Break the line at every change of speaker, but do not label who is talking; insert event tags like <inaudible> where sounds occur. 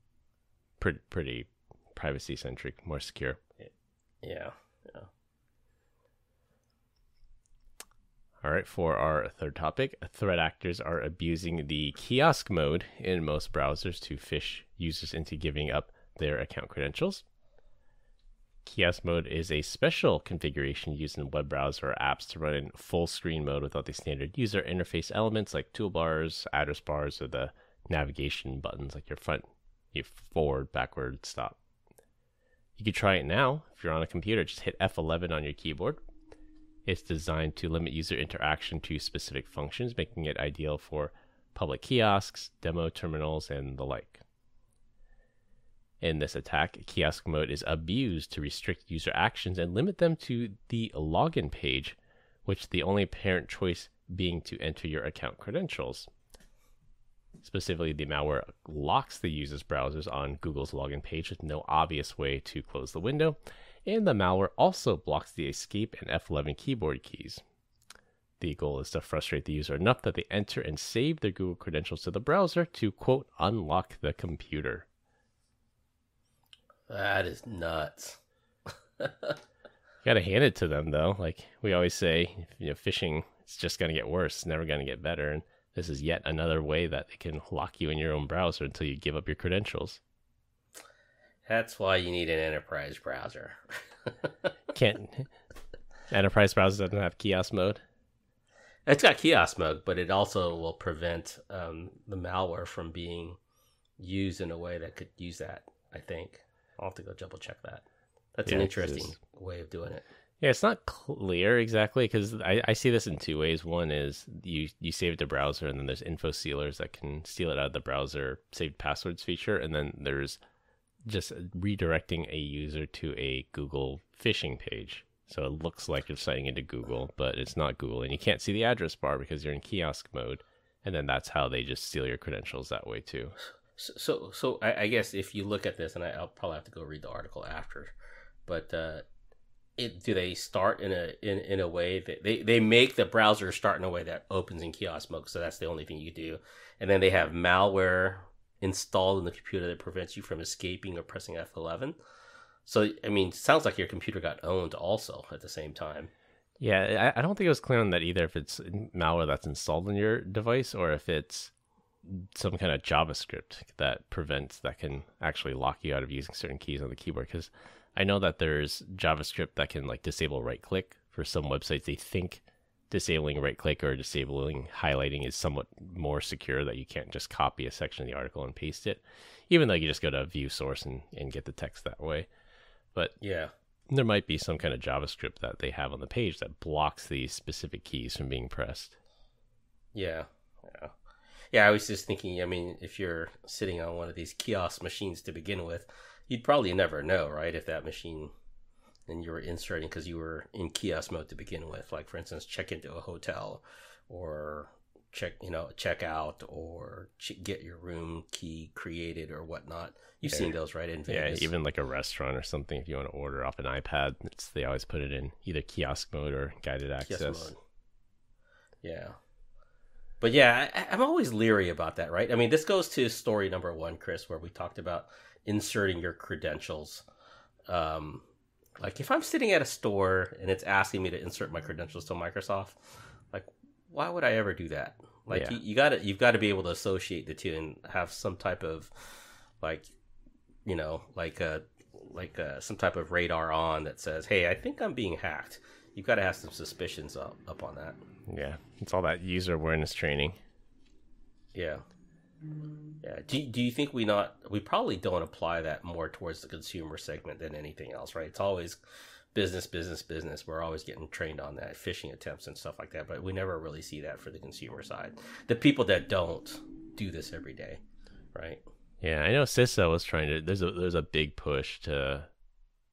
pretty pretty privacy centric, more secure.
Yeah, yeah.
All right, for our third topic, threat actors are abusing the kiosk mode in most browsers to phish users into giving up their account credentials. Kiosk mode is a special configuration used in web browser apps to run in full screen mode without the standard user interface elements like toolbars, address bars, or the navigation buttons like your front, your forward, backward, stop. You could try it now if you're on a computer. Just hit F11 on your keyboard. It's designed to limit user interaction to specific functions, making it ideal for public kiosks, demo terminals, and the like. In this attack, kiosk mode is abused to restrict user actions and limit them to the login page, which the only apparent choice being to enter your account credentials. Specifically, the malware locks the user's browsers on Google's login page with no obvious way to close the window, and the malware also blocks the escape and F11 keyboard keys. The goal is to frustrate the user enough that they enter and save their Google credentials to the browser to, quote, unlock the computer.
That is nuts. <laughs>
Gotta hand it to them, though. Like we always say, you know, phishing, it's just gonna get worse. It's never gonna get better. And this is yet another way that they can lock you in your own browser until you give up your credentials.
That's why you need an enterprise browser. <laughs>
Can't. Enterprise browser doesn't have kiosk mode.
It's got kiosk mode, but it also will prevent um, the malware from being used in a way that could use that. I think I'll have to go double check that. That's an interesting
it's-
way of doing it.
Yeah, it's not clear exactly because I, I see this in two ways. One is you you save it to browser, and then there's info stealers that can steal it out of the browser saved passwords feature, and then there's just redirecting a user to a Google phishing page. So it looks like you're signing into Google, but it's not Google, and you can't see the address bar because you're in kiosk mode. And then that's how they just steal your credentials that way too.
So, so, I, I guess if you look at this, and I, I'll probably have to go read the article after, but uh, it do they start in a in, in a way that they, they make the browser start in a way that opens in kiosk mode, so that's the only thing you do, and then they have malware installed in the computer that prevents you from escaping or pressing F11. So I mean, sounds like your computer got owned also at the same time.
Yeah, I, I don't think it was clear on that either. If it's malware that's installed on your device, or if it's some kind of JavaScript that prevents that can actually lock you out of using certain keys on the keyboard. Because I know that there's JavaScript that can like disable right click for some websites. They think disabling right click or disabling highlighting is somewhat more secure that you can't just copy a section of the article and paste it, even though you just go to view source and, and get the text that way. But
Yeah,
there might be some kind of JavaScript that they have on the page that blocks these specific keys from being pressed.
Yeah, yeah, yeah. I was just thinking. I mean, if you're sitting on one of these kiosk machines to begin with, you'd probably never know, right? If that machine and you were inserting because you were in kiosk mode to begin with, like for instance, check into a hotel or check, you know, check out or ch- get your room key created or whatnot. You've
Yeah.
seen those, right? In Vegas.
Yeah, even like a restaurant or something, if you want to order off an iPad, it's, they always put it in either kiosk mode or guided
Kiosk
access.
mode. Yeah. but yeah, I, I'm always leery about that, right? I mean, this goes to story number one, Chris, where we talked about inserting your credentials. Um, like if I'm sitting at a store and it's asking me to insert my credentials to Microsoft, like why would I ever do that? Like
Yeah.
you, you gotta you've got to be able to associate the two and have some type of like you know like a like uh some type of radar on that says, hey, I think I'm being hacked. You've got to have some suspicions up, up on that.
Yeah, it's all that user awareness training.
Yeah. Yeah. Do, do you think we not we probably don't apply that more towards the consumer segment than anything else, right? It's always business, business, business. We're always getting trained on that, phishing attempts and stuff like that, but we never really see that for the consumer side. The people that don't do this every day, right?
Yeah, I know CISA was trying to. There's a there's a big push to